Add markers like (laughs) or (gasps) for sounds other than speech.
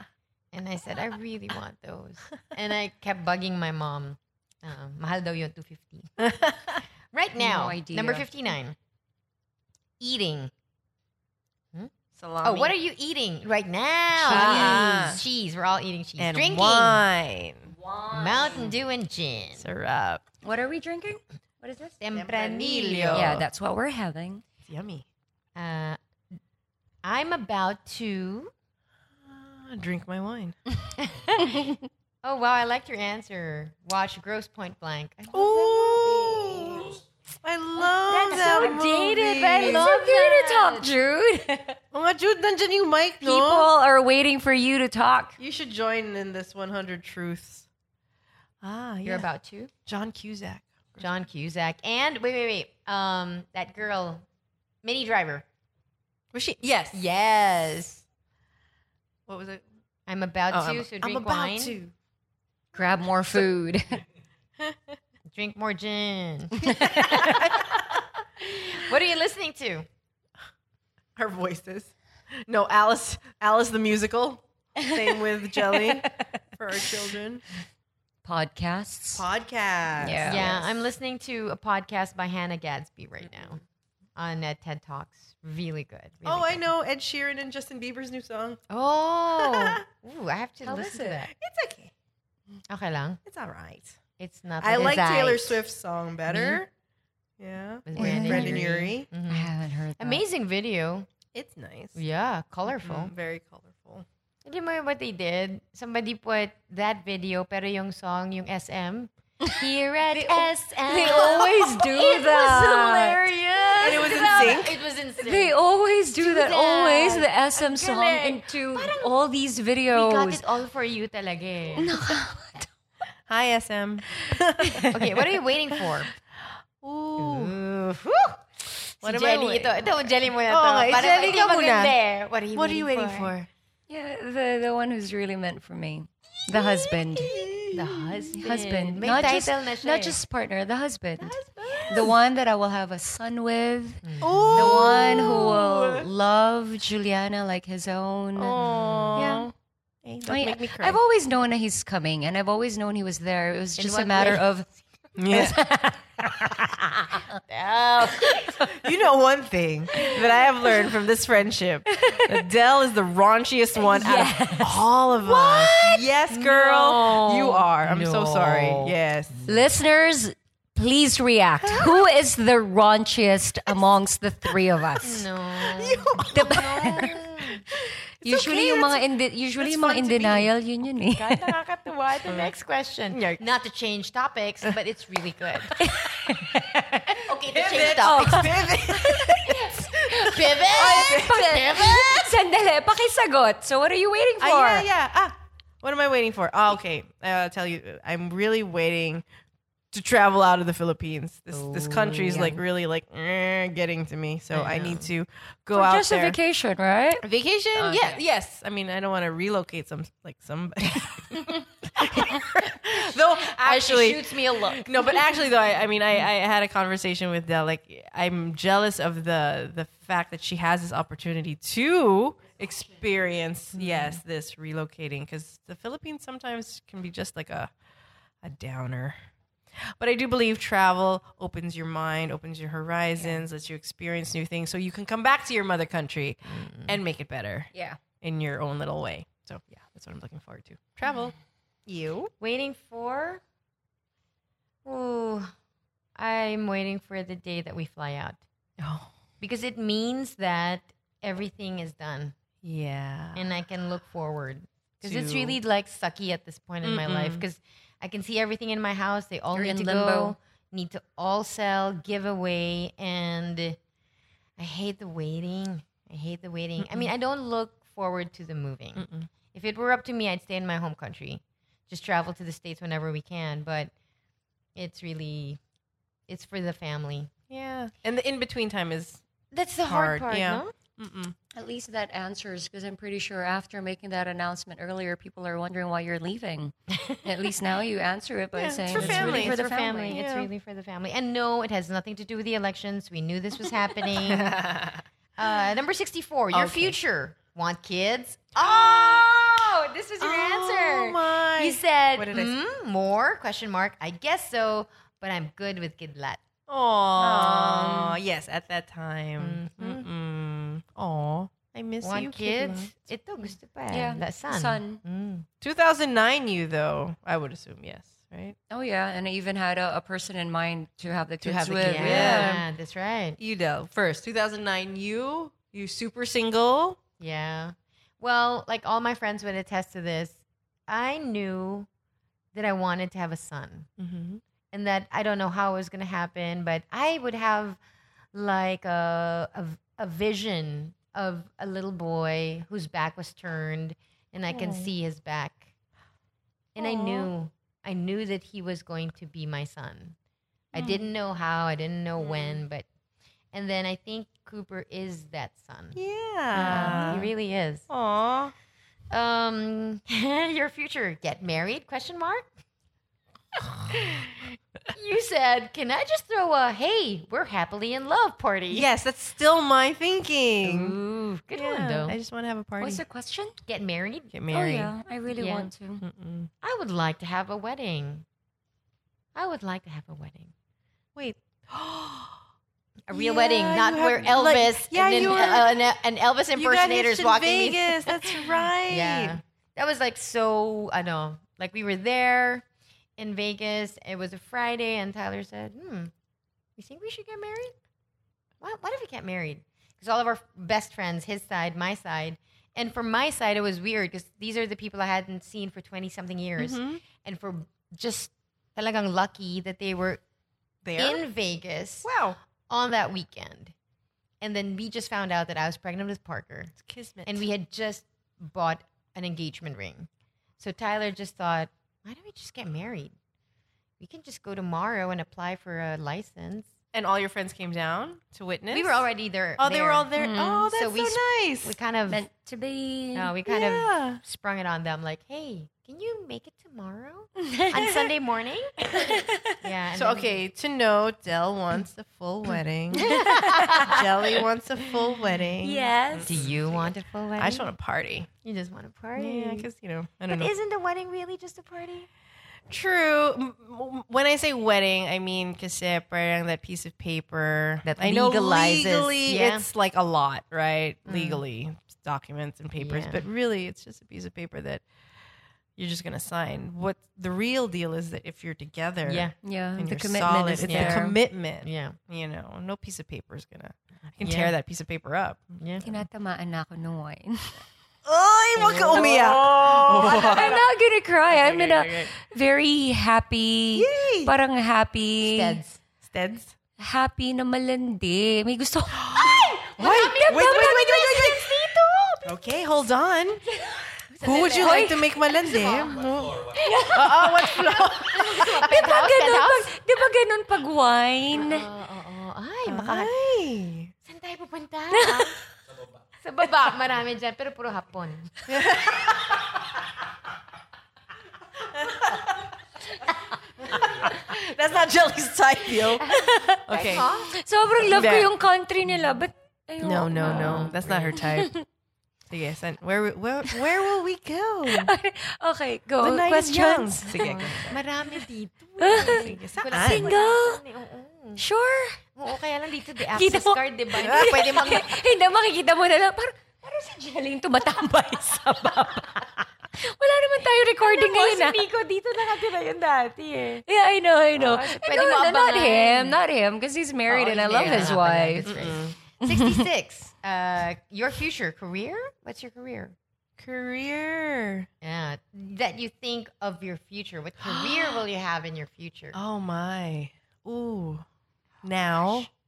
and I said I really want those, and I kept bugging my mom. Uh, mahal daw yun, 250. right now, idea. number 59. Eating. salami. Oh, what are you eating right now? Cheese. Cheese. We're all eating cheese. and Drinking. wine. Mountain Dew and gin. Syrup. What are we drinking? What is this? Tempranillo. Yeah, that's what we're having. It's yummy. Uh, I'm about to. Uh, Drink my wine. Oh, wow. I liked your answer. Watch Gross Point Blank. I Oh, Ooh, I love That's that so dated, but I movie. love (laughs) it's okay to talk, Jude. Mga Jude, nandyan yung mic, no? People are waiting for you to talk. You should join in this 100 Truths. Ah, You're yeah. about to? John Cusack. John Cusack. And wait, wait, wait. Um, that girl, Mini Driver. Was she? Yes. Yes. What was it? I'm about Oh, to, I'm- so I'm drink about wine. to. Grab more food. (laughs) Drink (laughs) more gin. what are you listening to? Her voices. No, Alice. Alice the musical. Same with Jelly for our children. Podcasts. Podcast. Yeah. Yeah, I'm listening to a podcast by Hannah Gadsby right now on uh, TED Talks. Really good. really Oh, I good. know Ed Sheeran and Justin Bieber's new song. Oh, ooh, I have to How listen is to it? that. It's okay. Okay, lang. It's all right. It's not. I that like Mm-hmm. it's Taylor aight. Swift's song better. Yeah. With Brandon, Brandon Urie. I haven't heard that. Mm-hmm. Mm. Amazing video. It's nice. Yeah, colorful. Mm, very colorful. Alam mo what they did? Somebody put that video, pero yung song, yung SM. (laughs) Here at SM. (laughs) They always do it that. was hilarious. And it was in sync? It was insane. They always do that. Always that. the SM song galing. into all these we got videos. it all for you talaga. eh. Hi, SM. Okay, what are you waiting for? (laughs) Ooh. What am I si Jelly, waiting ito, ito, Jelly muna Oo to. nga, eh, Para Jelly ikaw ka muna. maganda eh. What are you, What are you waiting for? Yeah, the the one who's really meant for me, the husband, The husband. husband, May not just title na siya not eh. just partner, the husband, the one that I will have a son with, Ooh. the one who will love Juliana like his own. Yeah. Hey, that I mean, make me cry. I've always known that he's coming, and I've always known he was there. It was just a what matter way? of Yeah. You know one thing that I have learned from this friendship. that Dell is the raunchiest one out of all of us. Yes, girl. You are. I'm so sorry. (laughs) Yes. Listeners, please react. Who is the raunchiest amongst the three of (laughs) us? (laughs) usually yung mga in de- usually yung mga in denial yun yun eh. Kahit nakakatuwa. The next question. Not to change (laughs) topics, but it's really good. okay, to change topics. (laughs) Oh. Pivot. (laughs) Sandali, pakisagot. So what are you waiting for? Ah, yeah, yeah. Ah, what am I waiting for? Oh, okay. I'll tell you. I'm really waiting to travel out of the Philippines. This this country is like really like eh, getting to me. So I, need to go out Just a there. vacation, right? Vacation? Uh, Yeah, yes. I mean, I don't want to relocate some like somebody. (laughs) though actually, shoots me a (laughs) look. no, but actually though, I, I mean, I, I had a conversation with Dell. Like, I'm jealous of the the fact that she has this opportunity to experience yes this relocating because the Philippines sometimes can be just like a a downer. But I do believe travel opens your mind, opens your horizons, lets you experience new things, so you can come back to your mother country and make it better Yeah. in your own little way. So yeah, that's what I'm looking forward to. Travel. You. Waiting for. Ooh, I'm waiting for the day that we fly out. Oh. Because it means that everything is done Yeah. and I can look forward. Because it's To- really like sucky at this point in my life. Because I can see everything in my house. They all You're need in to go, limbo. need to all sell, give away, and I hate the waiting. I hate the waiting. I mean, I don't look forward to the moving. If it were up to me, I'd stay in my home country, just travel to the states whenever we can. But it's really, it's for the family. Yeah. And the in between time is (laughs) That's the Hard, hard, part. yeah. No? At least that answers because I'm pretty sure after making that announcement earlier, people are wondering why you're (laughs) leaving. At least now you answer it by saying for it's family. really for It's the for family. family. It's really for the family. And no, it has nothing to do with the elections. We (laughs) knew this was happening. Oh! uh, number 64, your future. Want kids? Oh, this was your answer. my. You said, What did I say? "Mm, more? Question mark. I guess so, but I'm good with kidlat. Aw. Yes, at that time. Mm-mm. Mm-hmm. Aw. I miss you. Want kid kids? love. Ito gusto pa. Yeah, The son. son. Mm. 2009 you though, I would assume, yes, right? Oh yeah, and I even had a, a person in mind to have the kids have the with. kids. Yeah, Yeah. that's right. You know, first 2009 you, you super single. Yeah. Well, like all my friends would attest to this, I knew that I wanted to have a son. Mhm. And that I don't know how it was going to happen, but I would have like a, a, a vision of a little boy whose back was turned and I can see his back. And I knew, I knew that he was going to be my son. I didn't know how, I didn't know when, but, and then I think Cooper is that son. Yeah. he really is. Aw. Um, (laughs) your future get married? Question mark. (laughs) you said, "Can I just throw a hey, we're happily in love party?" Yes, that's still my thinking. Ooh, good one Yeah, though. I just want to have a party. What's the question? get married. Get married. Oh yeah, I really Yeah. want to. Mm-mm. I would like to have a wedding. I would like to have a wedding. Wait. (gasps) A real Yeah, wedding, not you where have- Elvis like- yeah, and then you were- uh, an, an Elvis You got hitched impersonator's in walking me. Vegas. That's right. (laughs) Yeah. That was like so, I know, like we were there in Vegas. It was a Friday, and Tyler said, hmm, you think we should get married? What, what if we get married? Because all of our best friends, his side, my side, and for my side, it was weird because these are the people I hadn't seen for 20 something years. Mm-hmm. And for just talagang lucky that they were There. in Vegas wow. on that weekend. And then we just found out that I was pregnant with Parker. Kismet. And we had just bought an engagement ring. So Tyler just thought, why don't we just get married? We can just go tomorrow and apply for a license. and all your friends came down to witness. We were already there. Oh, they were there. Mm-hmm. all there. Oh, that's so, So we sp- nice. We kind of, Meant to be. no, we kind Yeah. of sprung it on them like, hey, can you make it (laughs) tomorrow on Sunday morning? yeah. and so then- okay, to know Dell wants a (laughs) full wedding. Jelly wants a full (laughs) wedding. Yes. Do you want a full wedding? I just want a party. You just want a party. Yeah, because you know, I don't but know. isn't a wedding really just a party? True. M- m- When I say wedding, I mean kasi parang that piece of paper. That I know legalizes, legally yeah. it's like a lot, right? Legally, it's documents and papers, Yeah. but really it's just a piece of paper that you're just gonna sign. What the real deal is that if you're together, Yeah. Yeah, and the you're commitment solid, is it's there. a commitment. Yeah. You know, no piece of paper is gonna. I can Yeah. tear that piece of paper up. Yeah. Tinatamaan na ako ng (laughs) wine. Ay, wag ka umiyak. (laughs) I'm not gonna cry. I'm in a very happy, parang happy, Steads. Steads. happy na malandi. May gusto. (gasps) Wait, wait, wait, wait, wait, wait. Okay, hold on. Who would you like to make malandi? Oo, Uh-uh, what floor? Di ba ganun pag, di ba ganun pag wine? Uh-huh. Oh, Ay, baka Ay. saan tayo (laughs) pupunta? Sa baba. Marami dyan, pero puro hapon. That's not Jelly's type, yo. Okay. Sobrang love ko Hindi. yung country nila, but ayoko No, no, na. no. That's not her type. Sige, send, where, where, where will we go? okay, go. The night is young. Questions? Sige, go. Marami dito. sige. (laughs) Wala Saan? Single? saan eh, Oo. Sure. Oo, kaya lang dito the Kita access mo- card, di ba? Hindi (laughs) pwede mag... Hindi, makikita mo na lang. Parang, parang si Jelling tumatambay (laughs) sa baba. Wala naman tayo recording ngayon, ah. Miko, dito nakatira yun dati eh. Ah, Yeah, I know, I know. so Eh, pwede no, mo no, not abangan. Oh, him, not him, because he's married and I love his wife. (laughs) Sixty-six. uh, your future career? What's your career? Career. Yeah, that you think of your future. What career will you have in your (gasps) future? Oh my. Ooh. Now,